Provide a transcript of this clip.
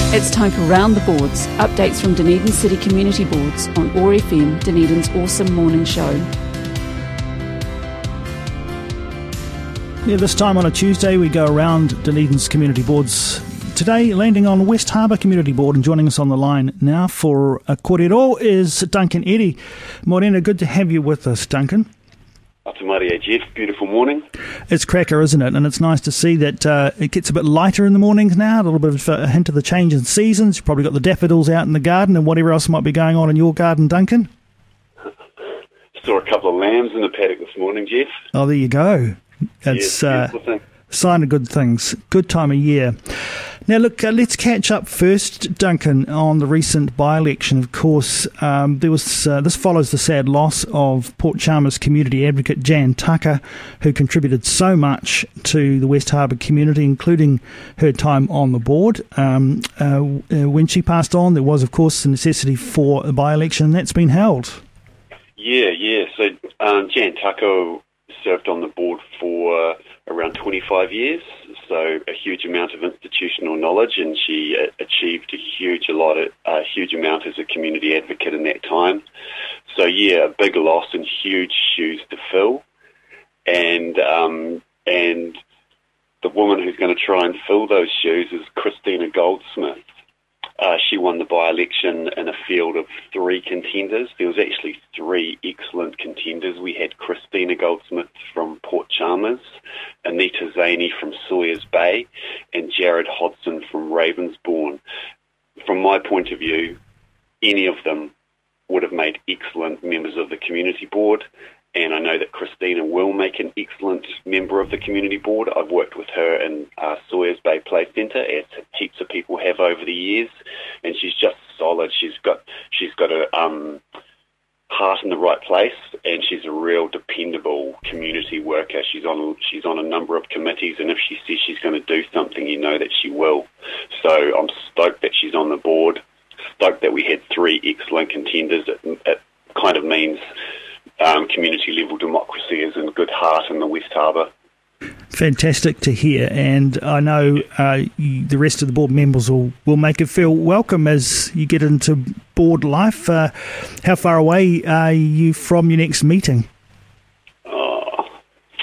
It's time for Round the Boards, updates from Dunedin City Community Boards on OAR FM, Dunedin's awesome morning show. Yeah, this time on a Tuesday, we go around Dunedin's community boards. Today, landing on West Harbour Community Board and joining us on the line now for a kōrero is Duncan Eddy. Morena, good to have you with us, Duncan. Ata mārie, Jeff. Beautiful morning. It's cracker, isn't it? And it's nice to see that uh, it gets a bit lighter in the mornings now, a little bit of a hint of the change in seasons. You've probably got the daffodils out in the garden and whatever else might be going on in your garden, Duncan. Saw a couple of lambs in the paddock this morning, Jeff. Oh, there you go. It's yes, uh, sign of good things. Good time of year. Now, look, uh, let's catch up first, Duncan, on the recent by-election. Of course, um, there was uh, this follows the sad loss of Port Chalmers community advocate Jan Tucker, who contributed so much to the West Harbour community, including her time on the board. Um, uh, uh, when she passed on, there was, of course, the necessity for a by-election, and that's been held. Yeah, yeah. So um, Jan Tucker served on the board for around 25 years, so a huge amount of institutional knowledge, and she uh, achieved a huge a lot, of, a huge amount as a community advocate in that time. So yeah, a big loss and huge shoes to fill, and um, and the woman who's going to try and fill those shoes is Christina Goldsmith. Uh, she won the by-election in a field of three contenders. There was actually three excellent contenders. We had Christina Goldsmith from Port Chalmers, Anita Zaney from Sawyers Bay, and Jared Hodson from Ravensbourne. From my point of view, any of them would have made excellent members of the community board and I know that Christina will make an excellent member of the community board. I've worked with her in uh, Sawyers Bay Play Centre, as heaps of people have over the years, and she's just solid. She's got she's got a um, heart in the right place, and she's a real dependable community worker. She's on she's on a number of committees, and if she says she's going to do something, you know that she will. So I'm stoked that she's on the board. Stoked that we had three excellent contenders. It, it kind of means um, community level democracy is in good heart in the West Harbour. Fantastic to hear, and I know uh, you, the rest of the board members will, will make it feel welcome as you get into board life. Uh, how far away are you from your next meeting? Oh,